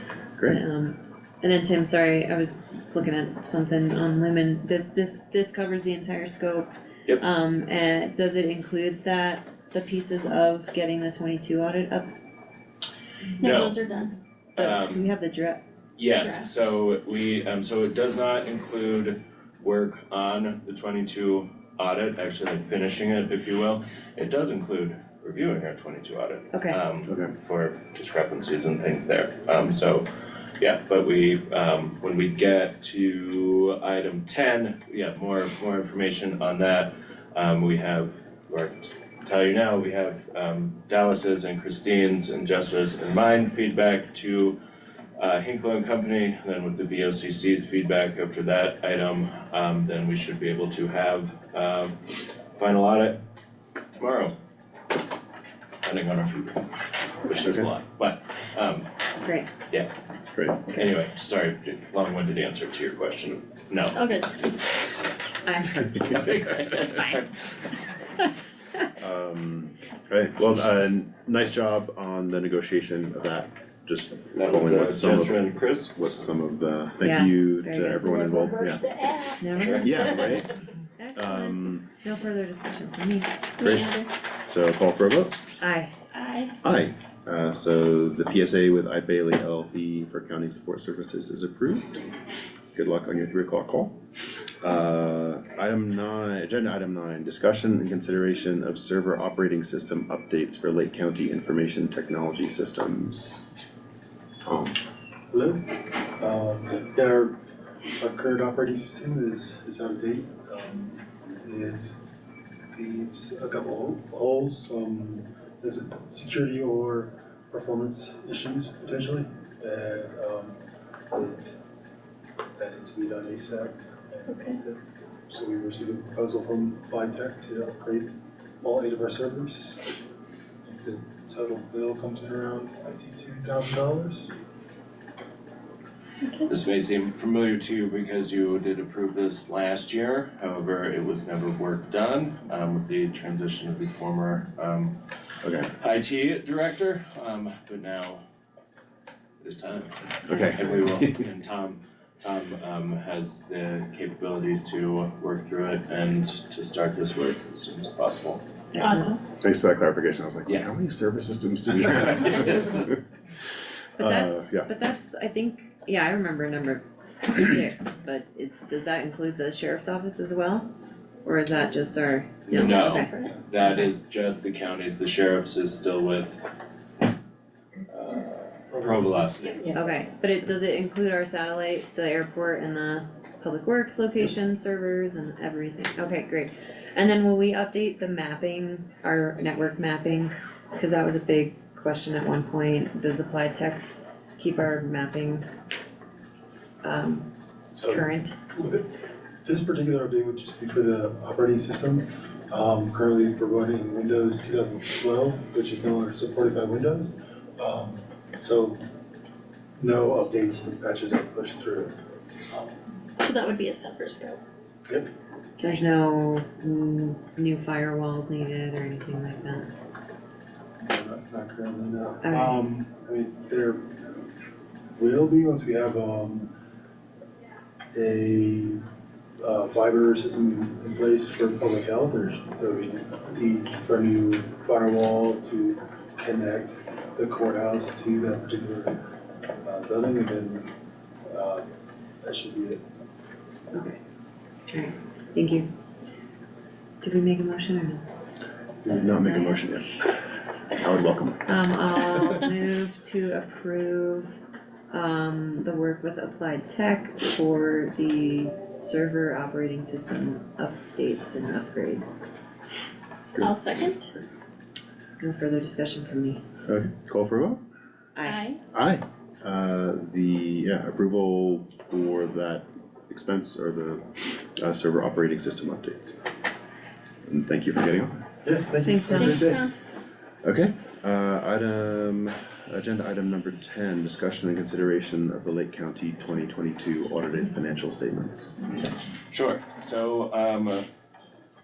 Great. Um, and then Tim, sorry, I was looking at something on Lumen, this, this, this covers the entire scope. Yep. Um, and does it include that, the pieces of getting the twenty-two audit up? No, No. those are done. The- Cause Um, we have the draft, Yeah. Yes, so we, um, so it does not include work on the twenty-two audit, actually like finishing it, if you will. It does include reviewing our twenty-two audit, okay, um, Okay. for discrepancies and things there, um, so. Yeah, but we, um, when we get to item ten, we have more, more information on that. Um, we have, or tell you now, we have, um, Dallas's and Christine's and Jessica's and mine feedback to uh, Hinkle and Company, and then with the VOCC's feedback after that item, um, then we should be able to have, um, final audit tomorrow. Depending on our feedback, which there's a lot, but, um, great, anyway, sorry, long-winded answer to your question, no. Okay, I'm, That's fine. Um, okay, well, uh, nice job on the negotiation of that, just That Going with was some uh, of- Jessica and Chris. what some of the, Yeah, thank you very to good. everyone involved, yeah. no, Yeah, right, excellent, um, no further discussion for me, Great. Leander, so call for a vote, aye, aye. aye. Uh, so the PSA with I Bailey LLP for county support services is approved. Good luck on your three o'clock call. Uh, item nine, agenda item nine, discussion and consideration of server operating system updates for Lake County Information Technology Systems. Tom. Hello, um, yeah, our, our current operating system is, is out of date, um, it leaves a couple hol- holes, um, there's a security or performance issues potentially, and, um, that, that needs to be done ASAP. and Okay. that- So we received a proposal from Vitech to upgrade all eight of our servers. I think The total bill comes in around fifty-two thousand dollars. This may seem familiar to you because you did approve this last year, however, it was never work done, um, with the transition of the former, um, Okay, IT director, um, but now it is time. okay. And we will, and Tom, Tom, um, has the capability to work through it and to start this work as soon as possible. excellent, Thanks for that clarification, I was like, Yeah. how many server systems do we have? But Uh, that's, yeah. but that's, I think, yeah, I remember number six, but is, does that include the sheriff's office as well? Or is that just our? No. is that separate? That is just the counties, the sheriff's is still with uh, Pro Velocity. Okay, but it, does it include our satellite, the airport and the public works location, servers and everything? Okay, great. And then will we update the mapping, our network mapping? Cause that was a big question at one point. Does Applied Tech keep our mapping um So current? This particular update would just be for the operating system. Um, currently providing Windows two thousand twelve, which is no longer supported by Windows. Um, so no updates and patches are pushed through. So that would be a separate scope. There's no mm, new firewalls needed or anything like that. Not not currently, no. Okay. Um, I mean, there will be once we have, um, a, uh, fiber system in place for public health, there's, there will be need for a new firewall to connect the courthouse to that particular, uh, building, and then, uh, that should be it. Okay. Alright, thank you. Did we make a motion or no? We did Not make a motion yet. I would welcome. Um, I'll move to approve, um, the work with Applied Tech for the server operating system updates and upgrades. I'll second, No further discussion from me. Okay, call for a vote? Aye. aye. Aye. Uh, the, yeah, approval for that expense or the, uh, server operating system updates. And thank you for getting on. Yeah, thank you. Thanks, Have Tom. a great Thanks, day. Tom. Okay, uh, item, agenda item number ten, discussion and consideration of the Lake County twenty twenty-two audited financial statements. Sure, so, um, uh,